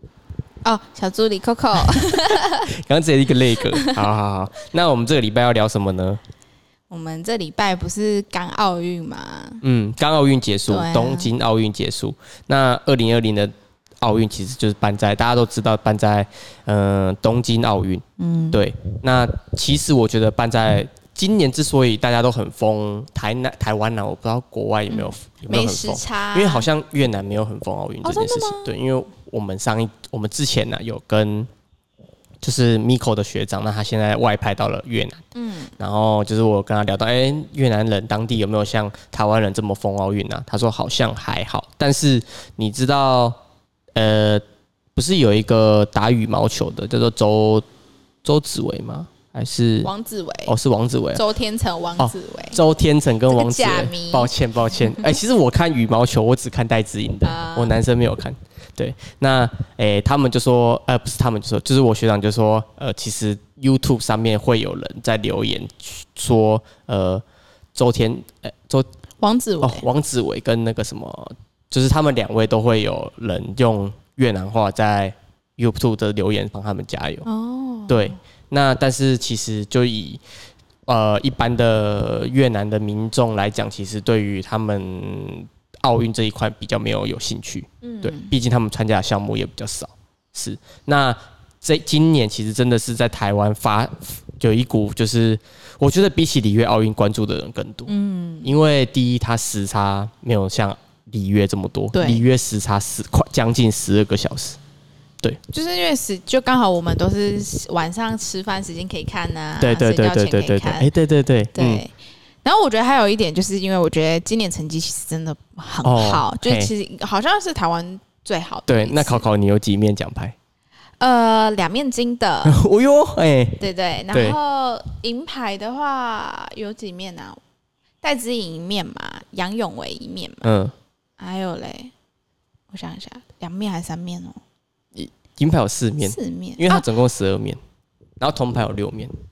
哦，小助理 Coco， 刚刚只有一个那个，好好好。那我们这个礼拜要聊什么呢？我们这礼拜不是刚奥运吗？嗯，刚奥运结束，对啊东京奥运结束。那二零二零的奥运其实就是办在大家都知道办在嗯、呃东京奥运，嗯，对。那其实我觉得办在今年之所以大家都很疯，台南台湾啊呢、我不知道国外有没有、有没有没很时疯，差，因为好像越南没有很疯奥运哦这件事情。对，因为我们上一我们之前呢、有跟就是 Miko 的学长，那他现在外派到了越南。嗯，然后就是我跟他聊到，哎、越南人当地有没有像台湾人这么疯奥运啊？他说好像还好，但是你知道，呃，不是有一个打羽毛球的叫做周周子维吗？还是王子维、哦是哦王子维啊？周天成、王子维、周天成跟王子这个假维，迷抱歉抱 歉，哎、其实我看羽毛球，我只看戴资颖的，啊我男生没有看。对，那哎、他们就说，呃，不是他们就说，就是我学长就说，呃，其实 YouTube 上面会有人在留言说，呃，周天，呃，周王子维、哦，王子维跟那个什么，就是他们两位都会有人用越南话在 YouTube 的留言帮他们加油。哦，对，那但是其实就以呃一般的越南的民众来讲，其实对于他们奥运这一块比较没有有兴趣，嗯对，毕竟他们参加的项目也比较少。是，那这今年其实真的是在台湾发有一股，就是我觉得比起里约奥运关注的人更多，嗯，因为第一它时差没有像里约这么多，对里约时差十快将近十二个小时，就是因为时就刚好我们都是晚上吃饭时间可以看呐、对对对对睡觉对对前可啊以对，看，哎对对对，对。然后我觉得还有一点，就是因为我觉得今年成绩其实真的很哦好，就是嘿其实好像是台湾最好的一对，次。那考考你有几面奖牌？呃两面金的， 哦哟，哎，对对，对然后银牌的话有几面啊？戴资颖一面嘛，杨永维一面嘛，嗯，还有嘞，我想一下，两面还是三面哦？银牌有四面，四面，因为它啊、总共十二面，然后铜牌有六面。